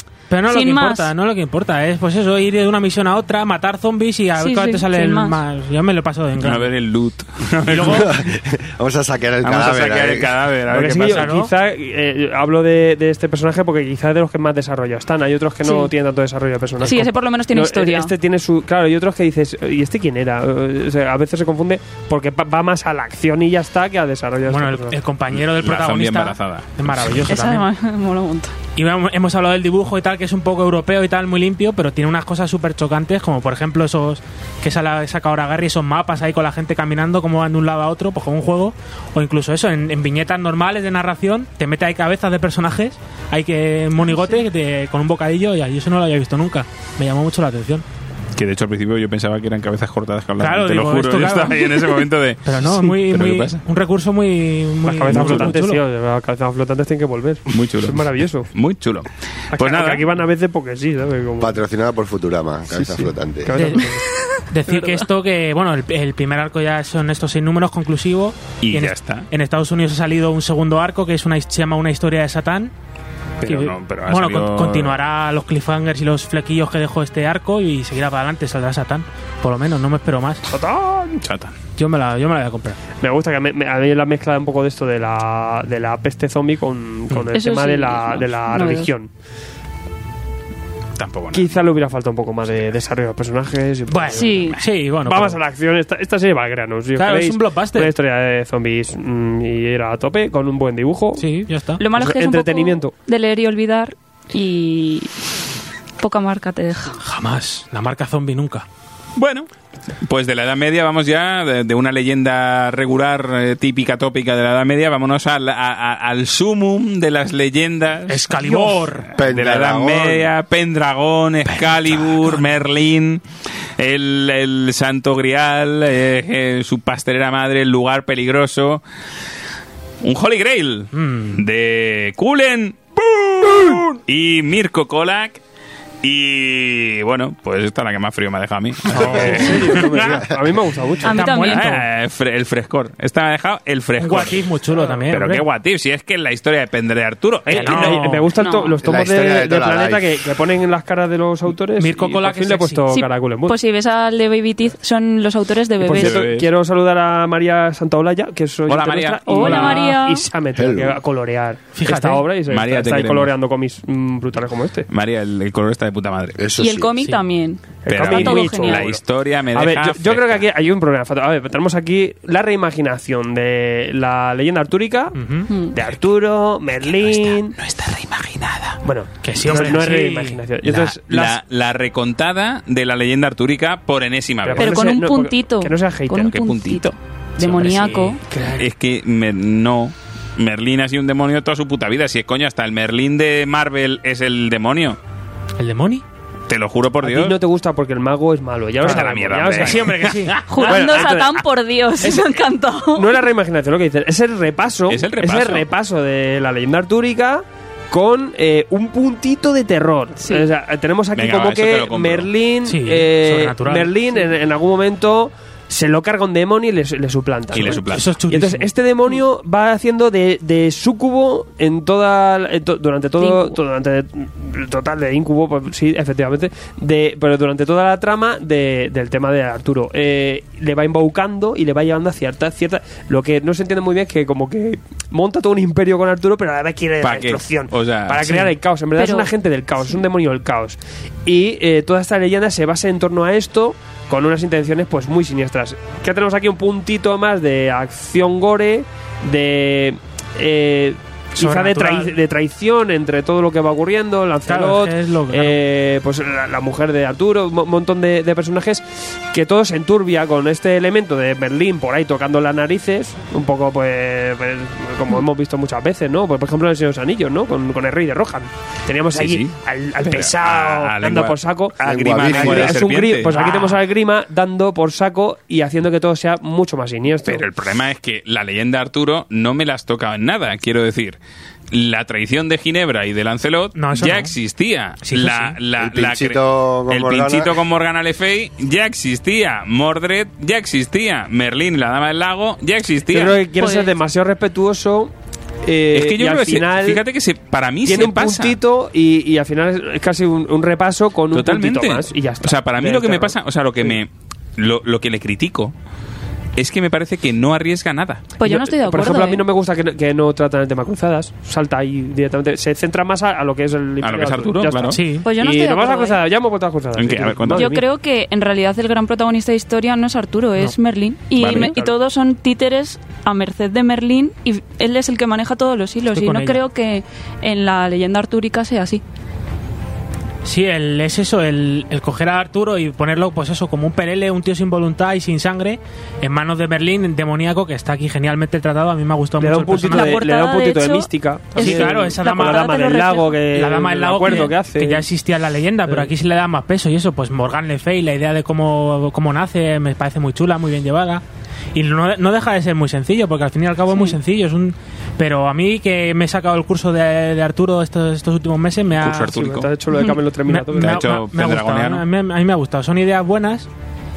Pero no lo Sin que más. importa, no lo que importa, es pues eso, ir de una misión a otra, matar zombies y a ver Sí, cuál sí, te sale sin el más. más. Yo me lo paso de A engaño. ver el loot. Y luego, Vamos a saquear el Vamos cadáver. a sacar ahí. el cadáver, a Lo ver que qué sí, pasa. ¿no? quizá eh, hablo de, de este personaje porque quizá es de los que más desarrollo están. Hay otros que no Sí. tienen tanto desarrollo de personaje. Sí, ese por lo menos tiene No, historia. Este tiene su. Claro, y otros que dices, ¿y este quién era? Eh, o sea, a veces se confunde porque pa- va más a la acción y ya está que a desarrollo. de bueno, este el, personaje. el compañero del La zombie protagonista embarazada. es maravilloso Esa también. me mola un montón. Y vamos- hemos hablado del dibujo y tal, que es un poco europeo y tal, muy limpio, pero tiene unas cosas súper chocantes, como por ejemplo esos que sale- saca ahora Gary, esos mapas ahí con la gente caminando, como van de un lado a otro, pues como un juego, o incluso eso, en, en viñetas normales de narración, te mete ahí cabezas de personajes, hay que monigote que te- con un bocadillo, y ahí eso no lo había visto nunca, me llamó mucho la atención. Que de hecho al principio yo pensaba que eran cabezas cortadas con la Claro, te digo, lo juro. esto, yo claro. estaba ahí en ese momento de. Pero no, es muy, ¿Pero qué muy- pasa? un recurso muy... muy Las cabezas muy flotantes, chulo. tío. Las cabezas flotantes tienen que volver. Muy chulo. Es maravilloso. Muy chulo. Porque- Pues nada. porque Aquí van a veces porque sí, ¿sabes? Como- Patrocinada por Futurama, cabeza flotante. Cabeza De- decir que esto que bueno el, el primer arco ya son estos seis números conclusivos Y en ya est- está. en Estados Unidos ha salido un segundo arco que es una se llama una historia de Satán Pero que- no, pero ha bueno salido- con- continuará los cliffhangers y los flequillos que dejó este arco y seguirá para adelante saldrá Satán por lo menos no me espero más ¡Satán! Chata. yo me la yo me la voy a comprar Me gusta que me- me- a mí la mezcla un poco de esto de la, de la peste zombie con, con el Eso tema sí, de la, es de la más novedoso. religión. Tampoco nada. Quizá le hubiera faltado un poco más de desarrollo de personajes. y- bueno Sí. sí bueno Vamos a pero- la acción. Esta, esta serie va al grano. Si os Claro, queréis, es un blockbuster. Una historia de zombies mm, y era a tope con un buen dibujo. sí ya está Lo malo es que es un Pues Entretenimiento. poco de leer y olvidar y poca marca te deja. jamás la marca zombie nunca Bueno, pues de la Edad Media vamos ya, de, de una leyenda regular, eh, típica, tópica de la Edad Media, vámonos al, a- a- al sumum de las leyendas. De la Excalibur Edad Pendragón. Media, Pendragón, Excalibur, Merlín, el, el Santo Grial, eh, eh, su pastelera madre, el lugar peligroso. Un Holy Grail de Kulen Boon y Mirko Kolak Y bueno, pues esta es la que más frío me ha dejado a mí. ¿En serio? No me digas. A mí me gusta mucho. A mí Está también. muerto. Ah, fre- el frescor. Esta me ha dejado el Un frescor. guatif muy chulo también. Pero hombre. qué guatif, si es que la historia depende de Arturo. Que Eh, no. no. Me- Me gustan to- No. los La tomos de, historia de de toda la Planeta que, life. que ponen en las caras de los autores. Mirko y Cola, por que fin le he sexy. puesto Sí, cara a Gutenberg. pues si ves al de Baby Teeth, son los autores de Y por bebés. cierto, Bebés. quiero saludar a María Santaolalla, que es oyente Hola, María. nuestra, y- Hola, María. Y se ha metido Hello. aquí a colorear Fíjate. esta obra y se María, te está, está queremos. coloreando cómics mm, brutales como este. María, el, el color está de puta madre. Eso y el sí. cómic sí. también. Pero cambio a mí todo genial. la historia me a ver, deja yo, yo creo que fresca. aquí hay un problema. fatal. A ver, tenemos aquí la reimaginación de la leyenda artúrica, Mm. de Arturo, Merlín. No está reimaginada. Bueno, Que sí, no- hombre, no, es sí. reimaginación. Y Entonces, la, las- la- la recontada de la leyenda artúrica por enésima Pero vez. Pero no con sea- un no, porque- puntito. que no sea hater, Con un ¿qué puntito? puntito. Sí, hombre, Demoníaco. sí. Es que me- no. Merlín ha sido un demonio toda su puta vida. Si es coño, hasta el Merlín de Marvel es el demonio. ¿El demonio? Te lo juro por a ti Dios. no te gusta porque el mago es malo. Ya lo Vete a la sabemos, mierda, ya lo hombre. sabemos. Sí, hombre, que sí. Jurando Bueno, Satán, por Dios. me ha encantado. No es la reimaginación lo que dices, es el repaso. Es el repaso. repaso de la leyenda artúrica con eh, un puntito de terror. Sí. O sea, tenemos aquí Venga, como va, eso te que lo compro. Merlín, Sí, eh, sobrenatural. Merlín en, en algún momento se lo carga un demonio y le, le suplanta. Y le ¿no? suplanta. Eso es Y chulísimo. entonces este demonio va haciendo de, de súcubo en toda en to- durante todo, Incubo. durante el total de incubo pues, sí efectivamente de, pero durante toda la trama de- del tema de Arturo Eh, le va embaucando y le va llevando a cierta cierta lo que no se entiende muy bien es que como que monta todo un imperio con Arturo pero a la vez quiere la ¿Para qué? destrucción O sea, para sí. crear el caos en verdad es Pero- un agente del caos es un demonio del caos y eh, toda esta leyenda se basa en torno a esto con unas intenciones pues muy siniestras. Ya tenemos aquí un puntito más de acción gore, de... eh, quizá de, Sobrenatural. trai- de traición entre todo lo que va ocurriendo, Lancelot, Claro, es lo- claro. eh, pues la, la mujer de Arturo, un mo- montón de, de personajes que todo se enturbia con este elemento de Berlín por ahí tocando las narices, un poco pues, pues, como hemos visto muchas veces, ¿no? Pues, por ejemplo en el Señor de los Anillos, ¿no? Con, con el rey de Rohan. Teníamos Sí, allí sí. al, al pesado, A- a dando lengua- por saco. a Lengua grima, virgen. lengua de Es un serpiente. gri- pues aquí Ah. tenemos al Grima dando por saco y haciendo que todo sea mucho más siniestro. Pero el problema es que la leyenda de Arturo no me las tocaba en nada. Quiero decir, la traición de Ginebra y de Lancelot No, eso ya no. existía. Sí, eso la, sí. la- El la cre- pinchito con el Morgana. pinchito con Morgana Le Fay ya existía. Mordred ya existía. Merlín, y la dama del lago, ya Yo existía. creo que quieres Pues- ser demasiado respetuoso. eh, es que yo y al creo que se- final fíjate que se- para mí tiene se un pasa. puntito y, y al final es- es casi un, un repaso con un Totalmente. puntito más y ya está. O sea, para mí Del lo que me terror. pasa, o sea, lo que Sí. me lo, lo que le critico es que me parece que no arriesga nada. Pues yo no estoy de acuerdo. Por ejemplo, a ¿eh? mí no me gusta que no, que no tratan el tema cruzadas. Salta ahí directamente. Se centra más a, a lo que es el. A lo que es Arturo, Ya claro. está. Sí. Pues yo no y estoy de nos vamos a acuerdo, cruzadas. ¿eh? Ya hemos vuelto a cruzadas. ¿En qué? A ver, cuéntame. Madre Yo mía. creo que en realidad el gran protagonista de historia no es Arturo, es Merlín. Y, Vale. me- y Claro. todos son títeres a merced de Merlín y él es el que maneja todos los hilos. Estoy y con no ella. creo que en la leyenda artúrica sea así. Sí, el, es eso, el, el coger a Arturo y ponerlo, pues eso, como un perele, un tío sin voluntad y sin sangre, en manos de Berlín, demoníaco, que está aquí genialmente tratado. A mí me ha gustado Le da mucho un el personaje. puntito, de, La le da un portada, de puntito de, hecho, mística. es- Sí, claro, esa la dama- la portada dama te lo del refleja. lago que la dama del el lago eh, acuerdo que, que, hace Eh. que ya existía en la leyenda, pero Sí. aquí se le da más peso y eso, pues Morgan Le Fay, la idea de cómo, cómo nace me parece muy chula, muy bien llevada. Y no, no deja de ser muy sencillo, porque al fin y al cabo es muy sencillo. Es un, pero a mí que me he sacado el curso de, de Arturo estos, estos últimos meses, me ha, Curso Arturo. Sí, me has hecho lo de Camelo me, Terminator. me ha ha- hecho me ha gustado. Pendragoniano. A mí, a mí me ha gustado. Son ideas buenas